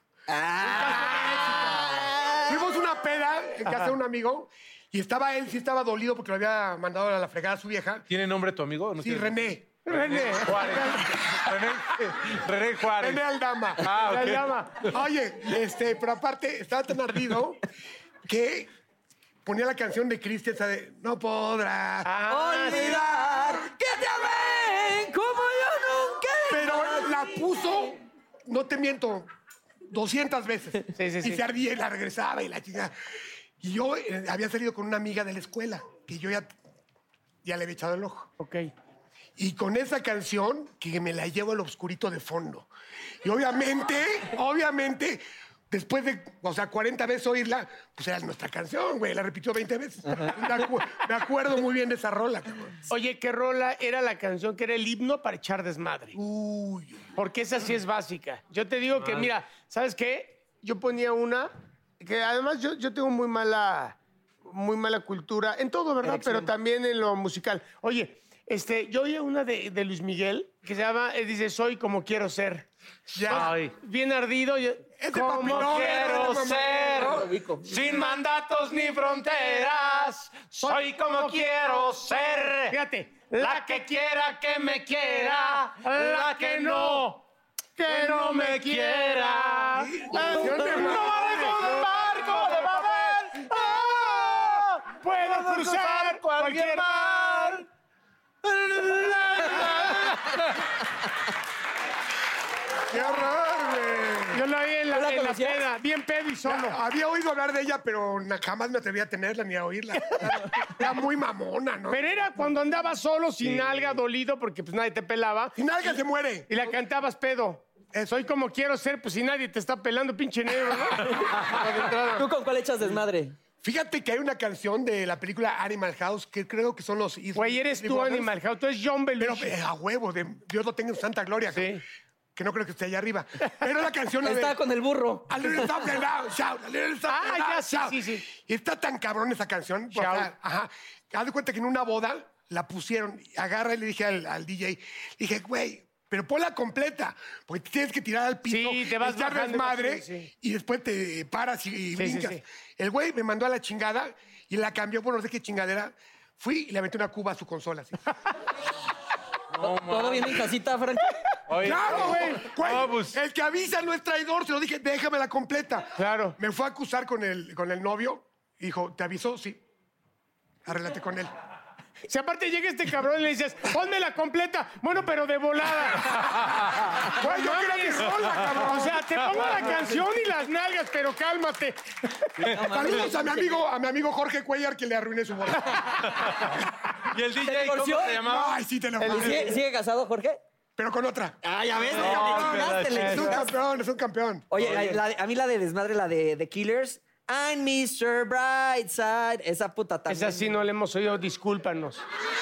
Fuimos una peda en casa de un amigo y estaba él, sí estaba dolido porque lo había mandado a la fregada a su vieja. ¿Tiene nombre tu amigo? o no Sí, tiene? René. René Juárez. René, René Juárez. René Aldama. Ah, ok. La llama. Oye, este, pero aparte estaba tan ardido que ponía la canción de Cristian, esa de No podrás Ah, olvidar que te amé como yo nunca. Pero la puso, no te miento, 200 veces. Sí, sí, y sí. se ardía y la regresaba y la chingada. Y yo eh, había salido con una amiga de la escuela que yo ya, ya le había echado el ojo. Ok. Y con esa canción que me la llevo al oscurito de fondo. Y obviamente, obviamente, Después de, o sea, 40 veces oírla, pues era nuestra canción, güey. La repitió 20 veces. Me, acu- me acuerdo muy bien de esa rola, cabrón. Oye, qué rola era la canción que era el himno para echar desmadre. Uy. Porque esa sí es básica. Yo te digo que, mira, ¿sabes qué? Yo ponía una que además yo, yo tengo muy mala, muy mala cultura en todo, ¿verdad? Pero también en lo musical. Oye, este, yo oía una de, de Luis Miguel que se llama, eh, dice, soy como quiero ser. Ya. Ay. Bien ardido. yo, Ese como papilón era la quiero mamá, ser. ubico. Sin mandatos ni fronteras, soy como quiero ser. Fíjate, La que quiera que me quiera, la que no, que no me quiera. Yo te No manejo de barco de papel, ah, puedo cruzar cualquier mar. ¡Qué horror, güey! Yo la oí en la, la en la conocías? peda, bien pedo y solo. Había oído hablar de ella, pero na- jamás me atreví a tenerla ni a oírla. Era- Era muy mamona, ¿no? Pero era cuando andaba solo, sin alga, dolido, porque pues nadie te pelaba. Sin alga se muere. Y la cantabas pedo. Eso. Soy como quiero ser, pues si nadie te está pelando, pinche negro, ¿no? ¿Tú con cuál echas desmadre? Fíjate que hay una canción de la película Animal House que creo que son los... Is- Güey, eres tú, Brothers. Animal House. Tú eres John Pero Belushi. eh, a huevo, de Dios lo tenga en su santa gloria. Sí. Que no creo que esté allá arriba. Pero la canción... la de- Está con el burro. A little something now, shout, a little something Ah, now, ya, sí, shout. sí, sí. Y está tan cabrón esa canción. o sea, Shout. ajá. Haz de cuenta que en una boda la pusieron, y agarra y le dije al, al DJ, le dije, güey, pero ponla completa, porque te tienes que tirar al piso, Sí, te vas echar bajando, desmadre, sí, sí. y después te paras y, y brincas. sí. El güey me mandó a la chingada y la cambió por no sé qué chingadera. Fui y le aventé una cuba a su consola. así. Todo bien en casita, Frank. ¡Claro, güey! Güey, No, pues. El que avisa no es traidor, se lo dije, déjamela completa. Claro. Me fue a acusar con el, con el novio. Dijo, ¿te avisó? Sí. Arréglate con él. Si aparte llega este cabrón y le dices, ponme la completa. Bueno, pero de volada. Güey, yo No quiero mi mames. rola, cabrón. O sea, te pongo la canción y las nalgas, pero cálmate. Saludos a mi amigo, a mi amigo Jorge Cuellar que le arruiné su voz. ¿Y el DJ cómo divorció? se llamaba? Ay, sí, te lo ¿Y juro. sigue, sigue casado, Jorge? Pero con otra. Ah, ya ves, Es un campeón, es un campeón. Oye, la- la- a mí la de desmadre, la de The Killers. I'm Mr. Brightside. Esa puta también. Esa sí no la hemos oído, discúlpanos.